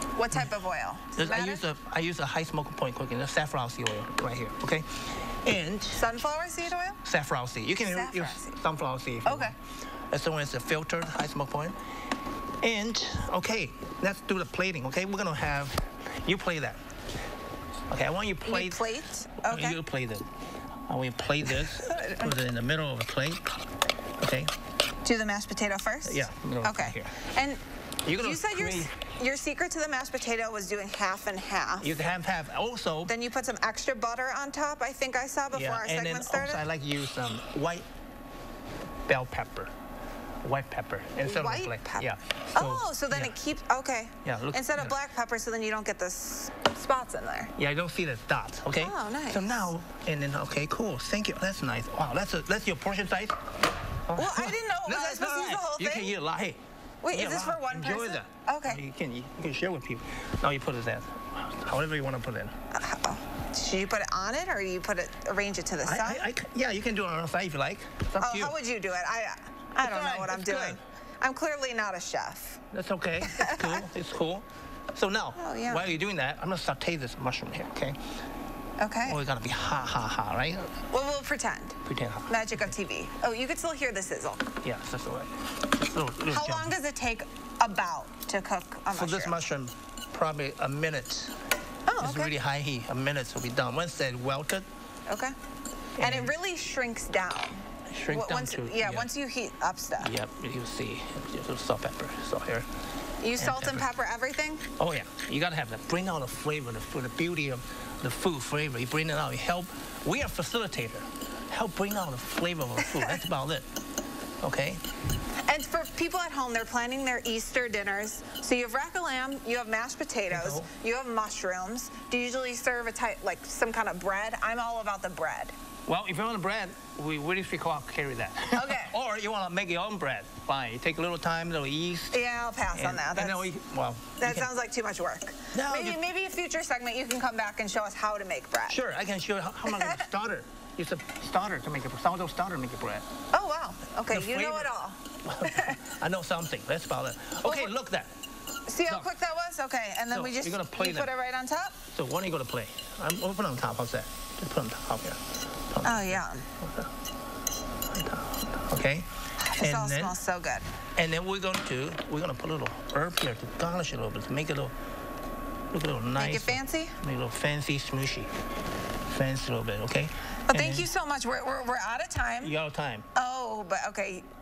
What type of oil? Does I use a I use a high smoke point cooking, a safflower seed oil right here, okay? And Sunflower seed oil? safflower seed. You can Safflower use seed. sunflower seed. Okay. As long as it's a filtered, high smoke point. And okay, let's do the plating. Okay, we're gonna have you play that. Okay, I want you to You plate. need plate? I Okay. want you to plate it. I want you to plate this. put it in the middle of a plate. Okay. Do the mashed potato first? Yeah, Okay. here. And you said your, your secret to the mashed potato was doing half and half. You have have also. then you put some extra butter on top, I think I saw before yeah, our and segment then started. also I like to use some white bell pepper, white pepper instead White of black. pepper. Yeah. oh, so then yeah. it keeps, okay. Yeah, look- Instead of yeah. black pepper, so then you don't get the spots in there. Yeah, I don't see the dots. Okay. Oh, nice. So now and then okay, cool. Thank you. That's nice. Wow, that's a, that's your portion size. Well, I didn't know. Was no, I supposed to use the whole You can eat a lot. Hey. Wait, yeah, is this wow, for one Enjoy person? that. Okay. You can you can share with people. Now you put it there. However you want to put it. Uh, Should you put it on it, or you put it, arrange it to the I, side? I, I yeah, you can do it on the side if you like. Oh, to you. how would you do it? I, I don't know alright, what I'm it's doing. good. I'm clearly not a chef. That's okay. It's cool. it's cool. So now, Oh, yeah. while you're doing that, I'm gonna saute this mushroom here, okay? Okay. Oh, it's gotta be hot, hot, hot, right? Well, we'll pretend. Pretend hot. Magic of TV. Oh, you can still hear the sizzle. Yeah, that's all right. Little, little How jump. long does it take about to cook a For mushroom? this mushroom, probably a minute. Oh, It's okay. really high heat. A minute will be done. Once that welted, Okay. And it really shrinks down. Shrink down once, to yeah, once you heat up stuff. Yep, you see, just salt, pepper, salt here. You salt and pepper. pepper everything? Oh yeah, you gotta have that. Bring out the flavor, the, the beauty of, the food flavor. You bring it out. You help. We are facilitator. Help bring out the flavor of the food. That's about it. Okay. And for people at home, they're planning their Easter dinners. So you have rack of lamb, you have mashed potatoes, uh-huh. you have mushrooms. Do you usually serve a type like some kind of bread? I'm all about the bread. Well, if you want bread, we really free co-op carry that. Okay. or you want to make your own bread. Fine. Take a little time, a little yeast. Yeah, I'll pass on and- that. and That's, then we, well, that sounds like too much work. No, maybe you- maybe a future segment you can come back and show us how to make bread. Sure, I can show you how, how much a starter. It's a starter to make a sourdough starter to make a bread. Oh wow. Okay, you know it all. I know something. That's about it. Okay, we're- look that. See how So- quick that was? Okay, and then so we just you're gonna play you put it right on top. So are you gonna play? I'm gonna put it on top. How's that? Just put it on top here. It Oh yeah. on. Okay. This all then smells so good. and then we're gonna do we're gonna put a little herb here to garnish it a little bit to make it a little look a little nice. Make it fancy. Make it a little fancy, smooshy. Fancy a little bit. Okay. Well, thank you so much. We're, we're, we're out of time. You out of time. Oh, but okay.